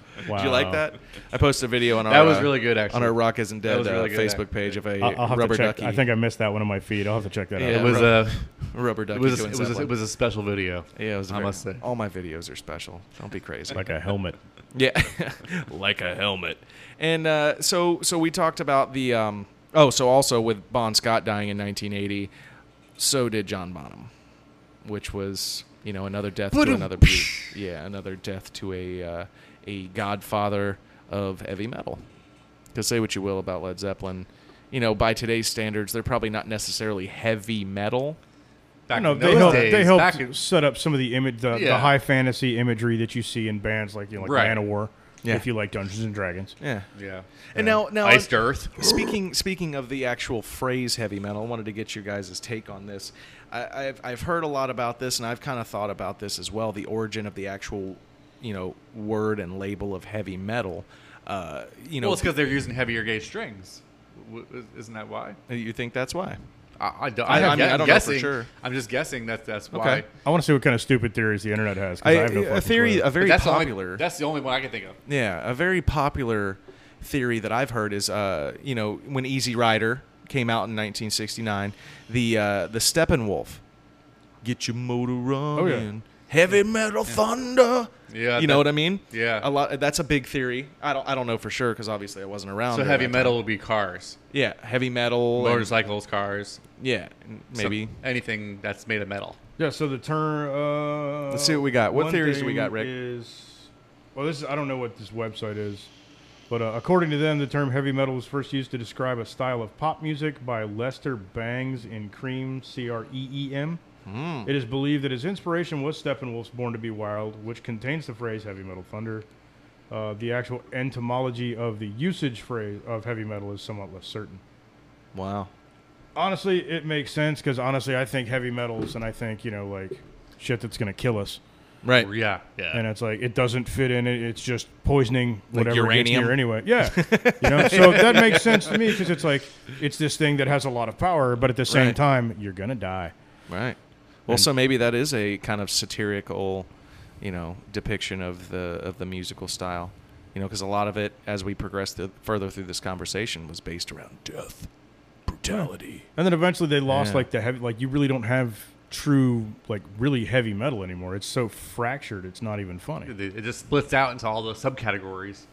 Wow. Do you like that? I posted a video on our that was uh, really good, actually. on our Rock Isn't Dead was uh, really good, Facebook actually. page of a I'll, I'll have rubber to check. ducky. I think I missed that one on my feed. I'll have to check that Yeah. out. it was rub- a rubber ducky. it was a, doing it was a, Zeppelin. it was a special video. yeah, it was. I very- must say. all my videos are special. Don't be crazy. Like a helmet. Yeah, like a helmet. And uh, so, so we talked about the. Um, oh, so also with Bon Scott dying in 1980, so did John Bonham, which was you know another death to another. Beat. Yeah, another death to a uh, a godfather of heavy metal. Because say what you will about Led Zeppelin, you know by today's standards, they're probably not necessarily heavy metal. Back No, in they those helped, days, they helped back in- set up some of the image, the, the Yeah. high fantasy imagery that you see in bands like you know, like Right. Manowar, Yeah. if you like Dungeons and Dragons. Yeah. yeah. And now, now Iced Earth. speaking speaking of the actual phrase heavy metal, I wanted to get your guys' take on this. I, I've I've heard a lot about this, and I've kind of thought about this as well. The origin of the actual, you know, word and label of heavy metal. Uh, you know, Well, it's because they're using heavier gauge strings. W- w- Isn't that why? you think that's why? I, I, don't- I- I'm I mean, I gu- don't know for guessing. sure. I'm just guessing that that's why. Okay. I want to see what kind of stupid theories the internet has. 'cause I, I have no a fucking theory, clue. a very But that's the only- popular. that's the only one I can think of. Yeah, a very popular theory that I've heard is, uh, you know, when Easy Rider came out in 1969, the uh, the Steppenwolf, get your motor Oh, running, heavy metal thunder. Yeah, you know that- what I mean. yeah. a lot. That's a big theory. I don't. I don't know for sure because obviously I wasn't around. So during heavy that metal time. would be cars, Yeah, heavy metal. and- motorcycles, cars, yeah, and some- maybe. anything that's made of metal. Yeah, so the term. Uh, Let's see what we got. What one theories do we thing got, Rick? Is, well, this is, I don't know what this website is, but uh, according to them, the term heavy metal was first used to describe a style of pop music by Lester Bangs in Cream, C R E E M. Hmm. It is believed that his inspiration was Steppenwolf's "Born to Be Wild," which contains the phrase "heavy metal thunder." Uh, the actual etymology of the usage phrase of heavy metal is somewhat less certain. Wow. Honestly, it makes sense because honestly, I think heavy metals and I think you know like shit that's gonna kill us, Right. Yeah, yeah. and it's like it doesn't fit in. It, it's just poisoning whatever gets uranium? near anyway. Yeah, you know. So that makes sense to me because it's like it's this thing that has a lot of power, but at the same Right. time, you're gonna die. Right. Well, so maybe that is a kind of satirical, you know, depiction of the of the musical style. You know, because a lot of it, as we progressed th- further through this conversation, was based around death, brutality. And then eventually they lost Yeah. like the heavy, like you really don't have true like really heavy metal anymore. It's so fractured, it's not even funny. It it just splits out into all the subcategories.